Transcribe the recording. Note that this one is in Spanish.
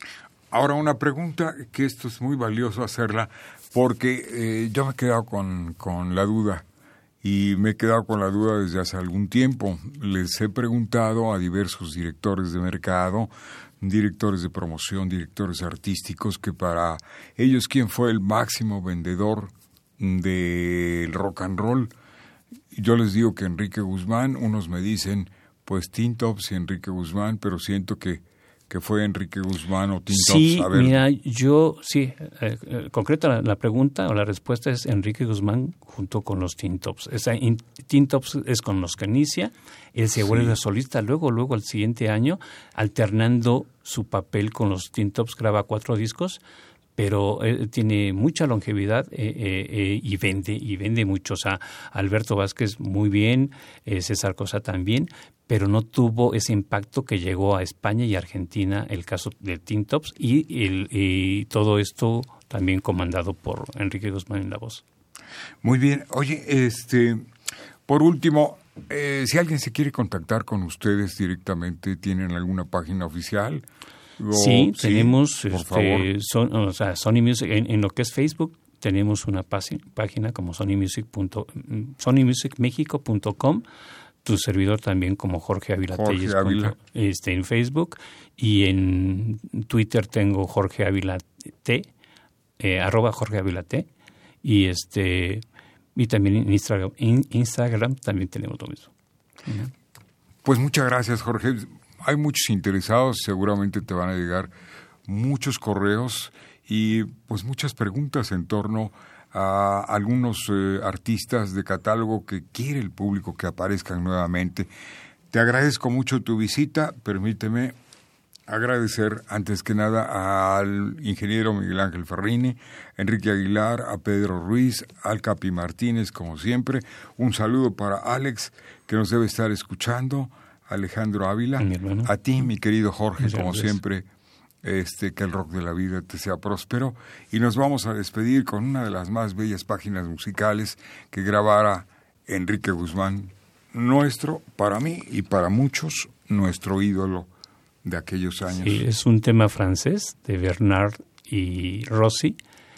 Ahora una pregunta que esto es muy valioso hacerla porque eh, yo me he quedado con, con la duda y me he quedado con la duda desde hace algún tiempo. Les he preguntado a diversos directores de mercado, directores de promoción, directores artísticos, que para ellos quién fue el máximo vendedor del rock and roll. Yo les digo que Enrique Guzmán, unos me dicen pues Tin Tops y Enrique Guzmán, pero siento que que fue Enrique Guzmán o Tintops. Sí, A ver, mira, yo, sí, eh, eh, concreta la, la pregunta o la respuesta es Enrique Guzmán junto con los Tintops. Esa in- Tintops es con los que inicia, él se vuelve solista, luego, luego al siguiente año, alternando su papel con los Tintops, graba cuatro discos, pero eh, tiene mucha longevidad eh, eh, eh, y vende y vende mucho. O sea, Alberto Vázquez muy bien, eh, César Cosa también, pero no tuvo ese impacto que llegó a España y Argentina el caso de Tintops y, y todo esto también comandado por Enrique Guzmán en la voz. Muy bien. Oye, este, por último, eh, si alguien se quiere contactar con ustedes directamente, ¿tienen alguna página oficial? Sí, tenemos este, son- o sea, Sony Music en, en lo que es Facebook tenemos una página como sonymusicmexico.com tu servidor también como Jorge Ávila Telles este, en Facebook y en Twitter tengo Jorge Ávila T eh, arroba Jorge Ávila T y este y también en Instagram, en Instagram también tenemos lo mismo. Pues muchas gracias, Jorge. Hay muchos interesados, seguramente te van a llegar muchos correos y pues muchas preguntas en torno a algunos eh, artistas de catálogo que quiere el público que aparezcan nuevamente. Te agradezco mucho tu visita. Permíteme agradecer antes que nada al ingeniero Miguel Ángel Ferrini, Enrique Aguilar, a Pedro Ruiz, al Capi Martínez, como siempre. Un saludo para Alex, que nos debe estar escuchando, Alejandro Ávila, Mi a ti, mi querido Jorge, Muchas como gracias. siempre, este, que el rock de la vida te sea próspero. Y nos vamos a despedir con una de las más bellas páginas musicales que grabara Enrique Guzmán, nuestro, para mí y para muchos, nuestro ídolo de aquellos años. Sí, es un tema francés de Bernard y Rossi.